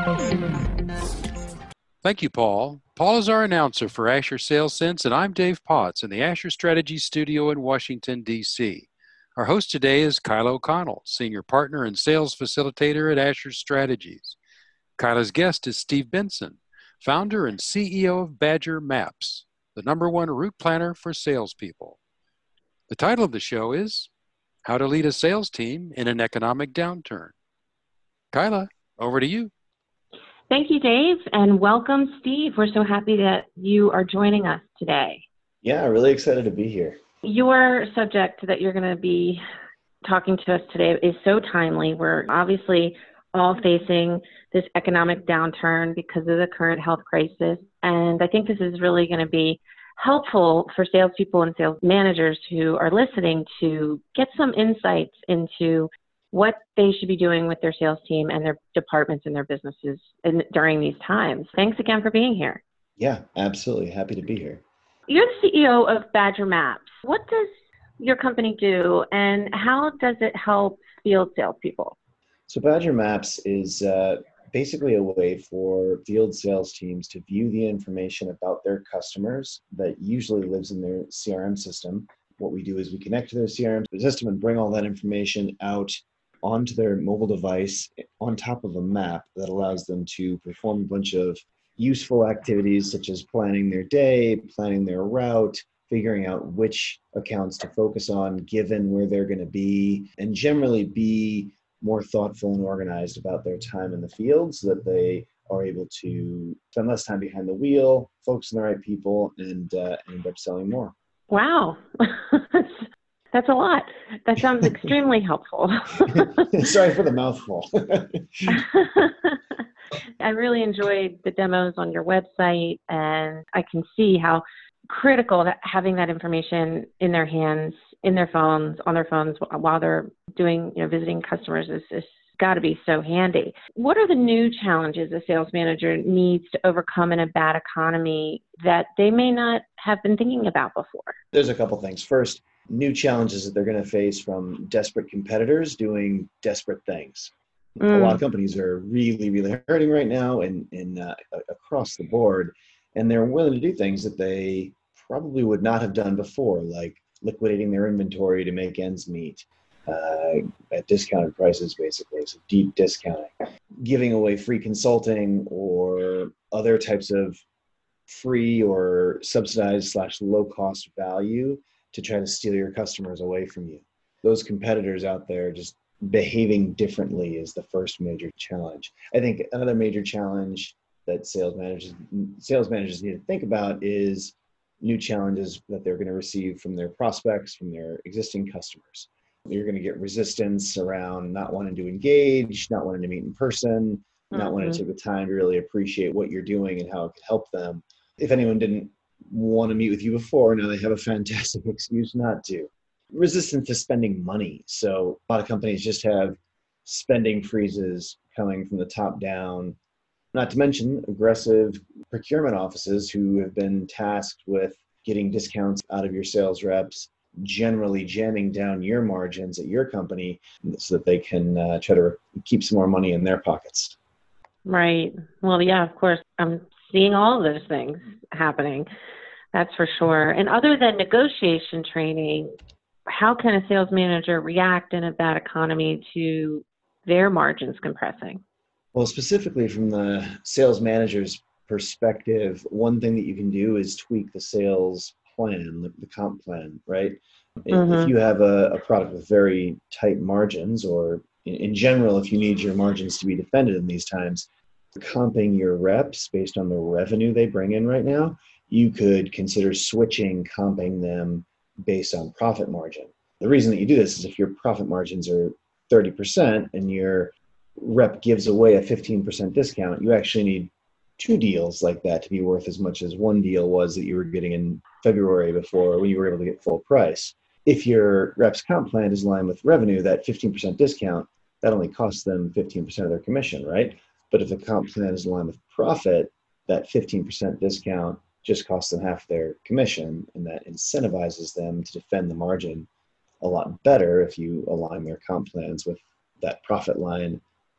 Thank you, Paul. Paul is our announcer for Asher Sales Sense, and I'm Dave Potts in the Asher Strategy Studio in Washington, D.C. Our host today is Kyla O'Connell, Senior Partner and Sales Facilitator at Asher Strategies. Kyla's guest is Steve Benson, founder and CEO of Badger Maps, the number one route planner for salespeople. The title of the show is How to Lead a Sales Team in an Economic Downturn. Kyla, over to you. Thank you, Dave, and welcome, Steve. We're so happy that you are joining us today. Yeah, really excited to be here. Your subject that you're going to be talking to us today is so timely. We're obviously all facing this economic downturn because of the current health crisis. And I think this is really going to be helpful for salespeople and sales managers who are listening to get some insights into what they should be doing with their sales team and their departments and their businesses in, during these times. Thanks again for being here. Yeah, absolutely. Happy to be here. You're the CEO of Badger Maps. What does your company do and how does it help field salespeople? So, Badger Maps is uh, basically a way for field sales teams to view the information about their customers that usually lives in their CRM system. What we do is we connect to their CRM system and bring all that information out onto their mobile device on top of a map that allows them to perform a bunch of useful activities such as planning their day, planning their route, figuring out which accounts to focus on given where they're going to be, and generally be more thoughtful and organized about their time in the field so that they are able to spend less time behind the wheel, focus on the right people, and uh, end up selling more. Wow. That's a lot. That sounds extremely helpful. Sorry for the mouthful. I really enjoyed the demos on your website, and I can see how critical that having that information in their hands, in their phones, on their phones while they're doing, you know, visiting customers is, is got to be so handy. What are the new challenges a sales manager needs to overcome in a bad economy that they may not have been thinking about before? There's a couple things. First, new challenges that they're going to face from desperate competitors doing desperate things. Mm. A lot of mm. companies are really, really hurting right now and, and uh, across the board, and they're willing to do things that they probably would not have done before, like liquidating their inventory to make ends meet uh, at discounted prices, basically, so deep discounting, giving away free consulting or other types of free or subsidized slash low cost value to try to steal your customers away from you. Those competitors out there just behaving differently is the first major challenge. I think another major challenge that sales managers sales managers need to think about is new challenges that they're going to receive from their prospects, from their existing customers. You're going to get resistance around not wanting to engage, not wanting to meet in person, mm-hmm. not wanting to mm-hmm. take the time to really appreciate what you're doing and how it could help them. If anyone didn't want to meet with you before. Now they have a fantastic excuse not to. Resistant to spending money. So a lot of companies just have spending freezes coming from the top down. Not to mention aggressive procurement offices who have been tasked with getting discounts out of your sales reps, generally jamming down your margins at your company so that they can uh, try to keep some more money in their pockets. Right. Well, yeah, of course. I'm seeing all those things happening. That's for sure. And other than negotiation training, how can a sales manager react in a bad economy to their margins compressing? Well, specifically from the sales manager's perspective, one thing that you can do is tweak the sales plan, the, the comp plan, right? Mm-hmm. If you have a, a, product with very tight margins, or in, in general, if you need your margins to be defended in these times, comping your reps based on the revenue they bring in right now you could consider switching comping them based on profit margin. The reason that you do this is if your profit margins are 30% and your rep gives away a 15% discount, you actually need two deals like that to be worth as much as one deal was that you were getting in February before when you were able to get full price. If your rep's comp plan is aligned with revenue, that 15% discount that only costs them 15% of their commission, right? But if the comp plan is aligned with profit, that 15% discount just costs them half their commission, and that incentivizes them to defend the margin a lot better if you align their comp plans with that profit line